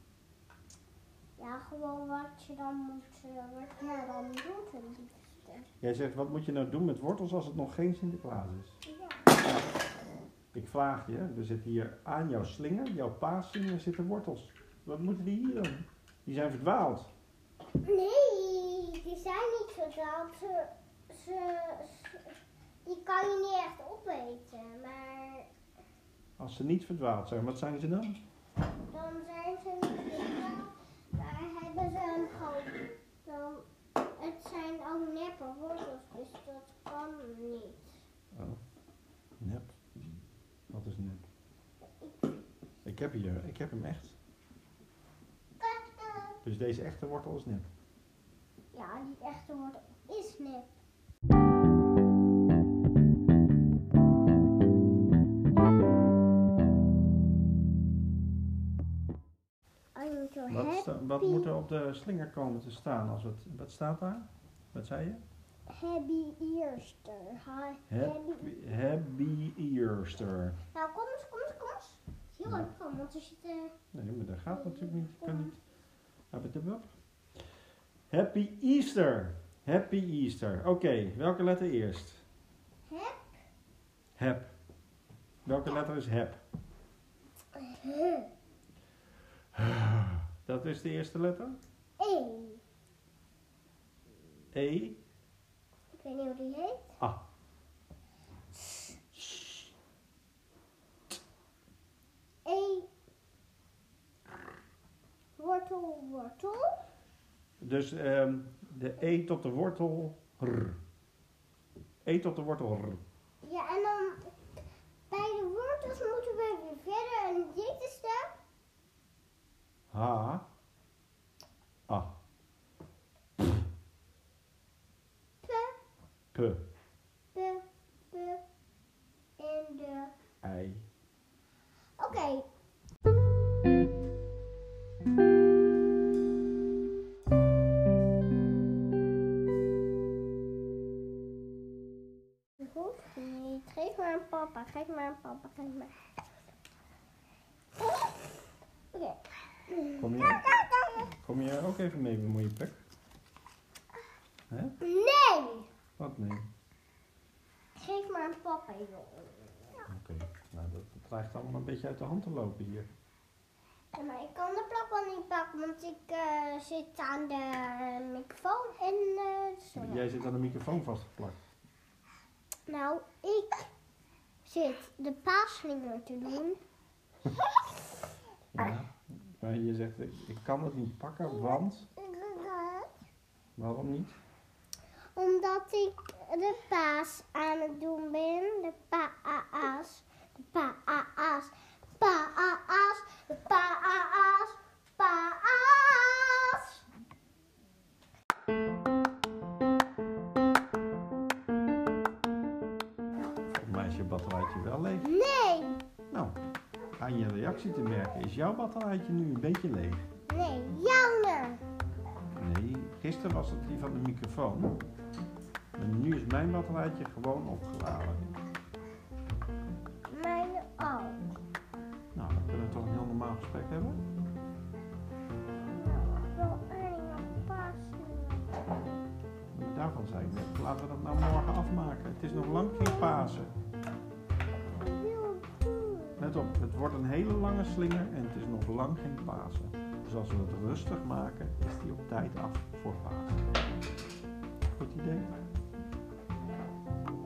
Ja, gewoon wat je dan moet, eh, wat je dan moet het liefste. Jij zegt, wat moet je nou doen met wortels als het nog geen Sinterklaas is? Ja. Ik vraag je, er zit hier aan jouw slinger, jouw paaslinger, zitten wortels. Wat moeten die hier dan? Die zijn verdwaald. Nee, die zijn niet verdwaald. Ze, ze, ze- die kan je niet echt opeten. Maar Als ze niet verdwaald zijn, wat zijn ze dan? dan zijn ze niet verdwaald. Daar hebben ze hem gewoon. Dan, het zijn ook neppe wortels, dus dat kan niet. Nep. Wat is nep? Ik heb hier, ik heb hem echt. Dus deze echte wortel is nep. Ja, die echte wortel is nep. I'm so Wat, happy, sta- wat moet er op de slinger komen te staan? Als het, wat staat daar? Wat zei je? happy Easter. Hi, happy. Happy, happy Easter. Nou, kom eens, kom eens, kom eens. Het is heel leuk van, want er zitten... Nee, maar dat gaat natuurlijk niet. Je kan niet. Habitabup. Happy Easter. Happy Easter. Oké, welke letter eerst? Hep. Heb. Welke letter is heb? He. Dat is de eerste letter. Hey. E. Ik weet niet hoe die heet. A. Hey. Wortel, wortel. Dus ehm, de E tot de wortel R. E tot de wortel R. Ja, en dan bij de wortels moeten we weer verder en dit is de H. A. pe, P. pe, pe en de... I. Oké. Hoeft niet. Geef maar aan papa, geef maar aan papa, geef maar. Oké. Kom je, kom je ook even mee bemoeien, Pek? Nee! Wat nee? Geef maar aan papa, joh. Oké, nou dat, dat dreigt allemaal een beetje uit de hand te lopen hier. Ja, maar ik kan de plakband niet pakken, want ik eh, zit aan de microfoon en eh, zo. Jij zit aan de microfoon vastgeplakt. Nou, ik zit de paaslinger te doen. Ja. Maar je zegt, ik, ik kan het niet pakken, want... Waarom niet? Omdat ik de paas aan het doen ben. De pa-a-a's. De pa-a-a's. Pa-a-a's. De pa-a-a's. Pa-a's. Volgens mij is je batterijtje wel leeg. Nee. Nou, aan je reactie te merken, is jouw batterijtje nu een beetje leeg? Nee, jammer. Nee, gisteren was het die van de microfoon. Maar nu is mijn batterijtje gewoon opgeladen. Mijn oog. Nou, dan kunnen we toch een heel normaal gesprek hebben? Maar Daarvan zei ik net, laten we dat nou morgen afmaken. Het is nog lang geen Pasen. Let op, het wordt een hele lange slinger en het is nog lang geen Pasen. Dus als we het rustig maken, is die op tijd af voor Pasen. Goed idee?